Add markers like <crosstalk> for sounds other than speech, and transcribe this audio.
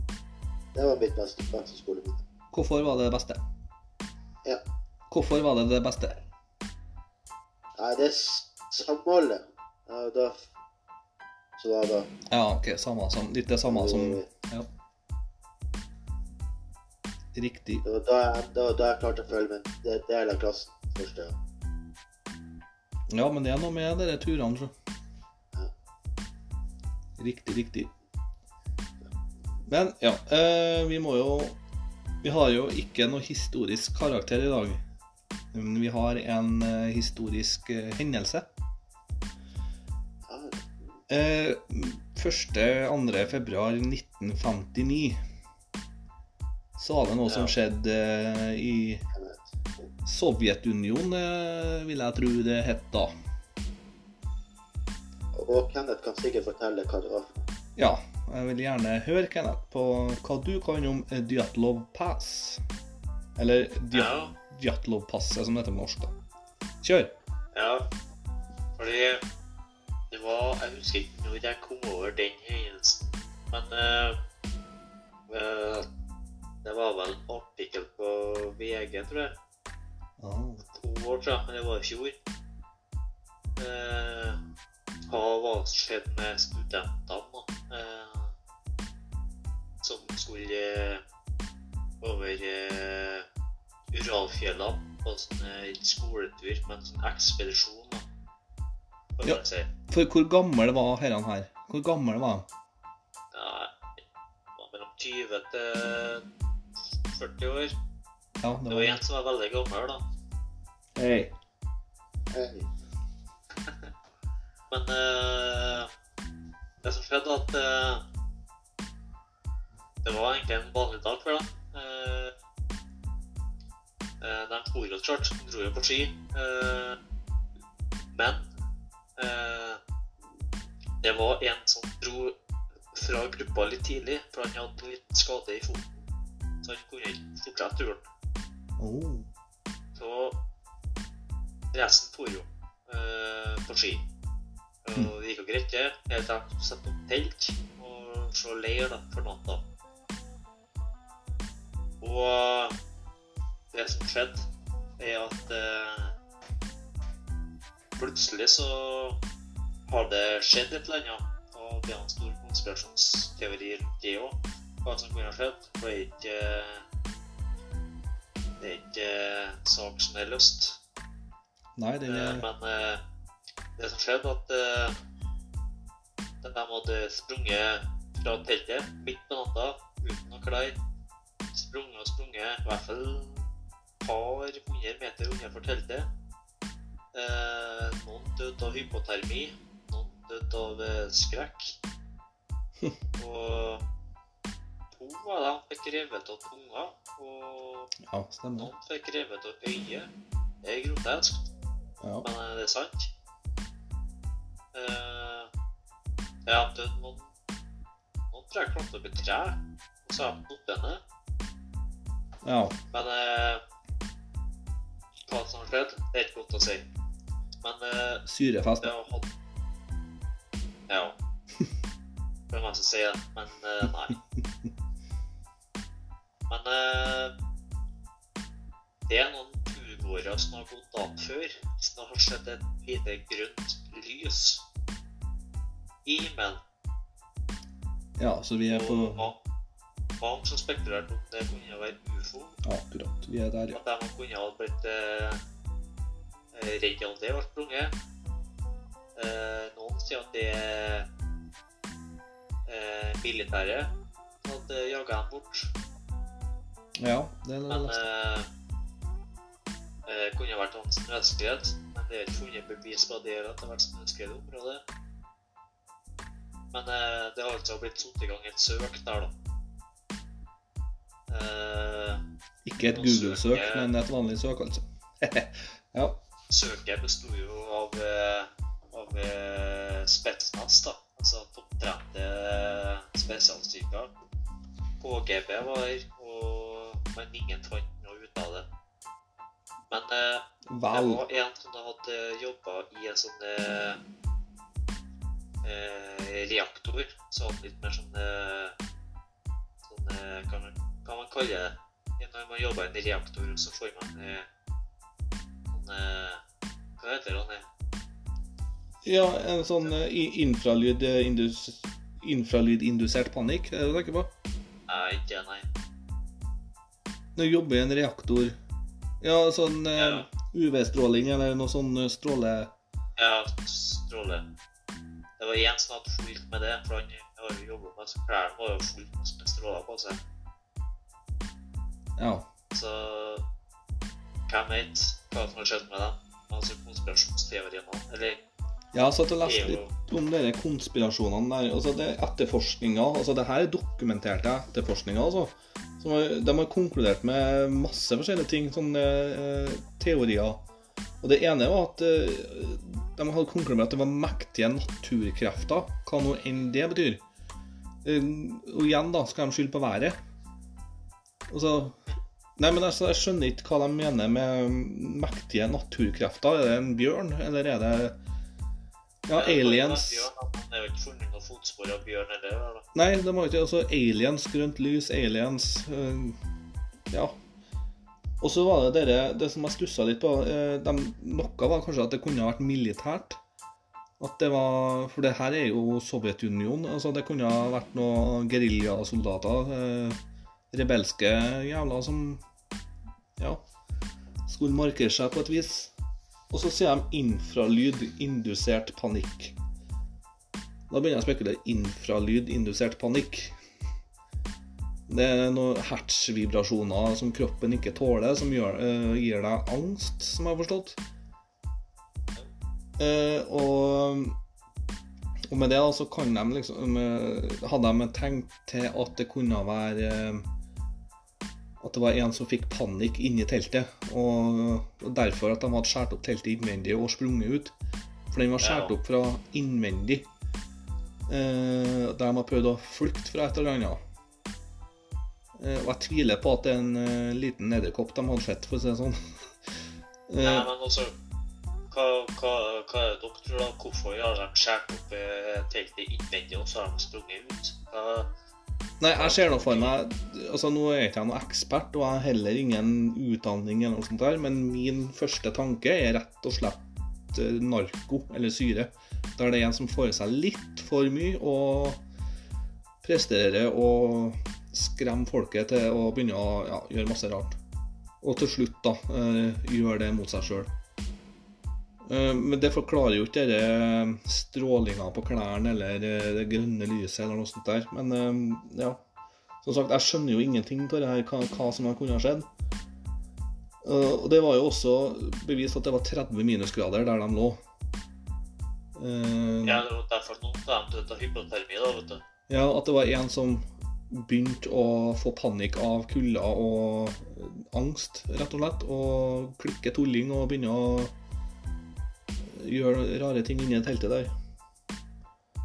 det var mitt beste, skoleminne. Hvorfor var det det beste? Ja. Hvorfor var det det beste? Nei, det er samholdet. Ja, da Så da, det Ja, ok, samme som, litt det samme som Ja. Riktig. Det var da jeg, da, da jeg klarte å følge meg det, del av klassen første gang. Ja, men det er noe med dere turene, så. Riktig, riktig. Men ja, eh, vi må jo Vi har jo ikke noe historisk karakter i dag. Men vi har en eh, historisk eh, hendelse. Eh, 1.-2. februar 1959 så var det noe som skjedde i. Sovjetunionen, vil jeg tro det het da. Og Kenneth kan sikkert fortelle hva det var. Ja, jeg vil gjerne høre, Kenneth, på hva du kan om Dyatlov Pass. Eller. Dyatlov Passet, som det heter på norsk. da. Kjør! Ja, fordi det var Jeg husker ikke når jeg kom over den hendelsen, men uh, uh, det var vel en artikkel på VG, tror jeg. Ah. To år siden, men det var i fjor. Uh, hva var skjedd med studentene da? Som skulle eh, over eh, Uralfjellene på sånn eh, skoletur med en sånn ekspedisjon. da. Kan Ja. man si. For hvor gammel var herrene her? Hvor gammel var? Ja, det var mellom 20 til 40 år. Ja, det Det var en som var veldig gammel, da. Hei. Hei. <laughs> Men uh, det som skjedde, at eh, det var egentlig en vanlig dag for dem. Eh, eh, de for jo klart, de dro jo på ski. Eh, men det var en som dro fra gruppa litt tidlig, for han hadde litt skade i foten. Så han kunne ikke fortsette turen. Oh. Så resten for jo eh, på ski. Og det gikk jo greit, det. Helt til de satte opp telt og så leir da, for natta. Og det som skjedde, er at eh, plutselig så har det skjedd et eller annet. Og det er en stor konspirasjonsteori rundt det òg. Hva som kunne ha skjedd. Det er ikke Det er ikke eh, sak som er løst. Nei, Eh, er Men eh, det som skjedde, at eh, de hadde sprunget fra teltet midt på natta uten noen klær. Sprunget og sprunget i hvert fall et par hundre meter utenfor teltet. Eh, noen døde av hypotermi, noen døde av eh, skrekk. <laughs> Og to av dem fikk revet av tunga, og Ja, noen fikk revet av øyet. Det er grotesk. Ja. Men er det sant? Uh, ja, det, noen, noen tror jeg klarte opp i tre, og så har jeg opp henne. Ja. Men eh, hva som har skjedd, det er ikke godt å si. Men eh, Syrefest. Ja. Det er masse å si det, men eh, nei. Men eh, det er noen turgåere som har gått av før, så det har sett et lite grønt lys i menn Ja, så vi er på Mange som spekulerte om det kunne være ufo. Akkurat. Vi er der, ja. At de kunne ha blitt eh, redd av det og sprunget. Eh, noen sier at det er eh, militære hadde jaga dem bort. Ja, det er det Men eh, eh, kunne vært hans snøskred. Men det er ikke funnet bevis på det at det har vært snøskred i området. Men eh, det har altså blitt satt i gang et søk der, da. Eh, Ikke et Google-søk, men et vanlig søk, altså. <laughs> ja. søket besto jo av, eh, av eh, Spetsnaz, da. Altså topptrente spesialstyrker. KGB var der, og, men ingen fant noe ut av det. Men eh, det var en som hadde jobba i en sånn eh, reaktor. Så hadde litt mer sånn Sånn hva, man, kaller det? Når man jobber i en reaktor, så får man eh, sånn eh, Hva heter det? Ja, en sånn eh, infralyd, eh, indus, infralydindusert panikk, er det du tenker på? Nei, ikke nei. Når du jobber i en reaktor Ja, sånn eh, Ja. UV-stråling eller noe sånn eh, stråle... Ja, stråle. Det var en som hadde fulgt med det, for han har jo jobba med så klærne var jo fullt med stråler på seg. Ja. Så hvem vet hva som har skjedd med dem? Altså konspirasjonsteoriene. Eller Ja, så jeg leste Det er jo- litt om dere konspirasjonene der. Altså, det er etterforskninga altså Det her er dokumenterte etterforskninger, altså. Som har, de har konkludert med masse forskjellige ting, sånne eh, teorier. Og det ene var at eh, de hadde konkludert med at det var mektige naturkrefter, hva nå enn det betyr. Eh, og igjen, da, skal de skylde på været. Altså Nei, men altså, jeg skjønner ikke hva de mener med mektige naturkrefter. Er det en bjørn, eller er det ja, aliens det er jo ikke funnet noen fotspor av bjørn eller det? Nei, de har ikke altså aliens, grønt lys, aliens øh, Ja. Og så var det dere, det som jeg stussa litt på øh, de, Noe var kanskje at det kunne ha vært militært. At det var For det her er jo Sovjetunionen. Altså det kunne ha vært noen geriljasoldater. Øh, rebelske jævler som Ja. Skulle markere seg på et vis. Og så sier de infralyd indusert panikk. Da begynner jeg å spekulere. Infralyd indusert panikk. Det er noen hertzvibrasjoner som kroppen ikke tåler, som gjør, uh, gir deg angst, som jeg har forstått. Uh, og, og med det da, så kan de liksom eh, Hadde de tenkt til at det kunne være At det var en som fikk panikk inni teltet, og, og derfor at de hadde skåret opp teltet innvendig og sprunget ut. For den var skåret opp fra innvendig. Eh, der de har prøvd å flykte fra et eller annet. Eh, og jeg tviler på at det er en eh, liten edderkopp de hadde sett, for å si det sånn. <laughs> Nei, Eh, men også hva, hva, hva er det dere tror da? Hvorfor har de skåret opp eh, teltet innvendig, og så har de sprunget ut? Hva, nei, jeg ser nå for meg altså Nå er jeg ikke noen ekspert, og jeg har heller ingen utdanning, eller noe sånt der, men min første tanke er rett og slett eh, narko, eller syre. Der det er en som får i seg litt for mye og presterer å skremme folket til å begynne å ja, gjøre masse rart. Og til slutt da gjør gjøre det mot seg sjøl. Men det forklarer jo ikke denne strålinga på klærne eller eh, det grønne lyset eller noe sånt der. Men eh, ja. Som sagt, jeg skjønner jo ingenting av det her, hva, hva som kunne ha skjedd. Eh, Og det var jo også bevist at det var 30 minusgrader der de lå. Eh, ja, det var derfor noen av dem døde av hypotermi, da, vet du. Ja, at det var en som begynte å få panikk av kulda og angst, rett og slett. Og klikke tulling og begynne å gjøre rare ting inni teltet der.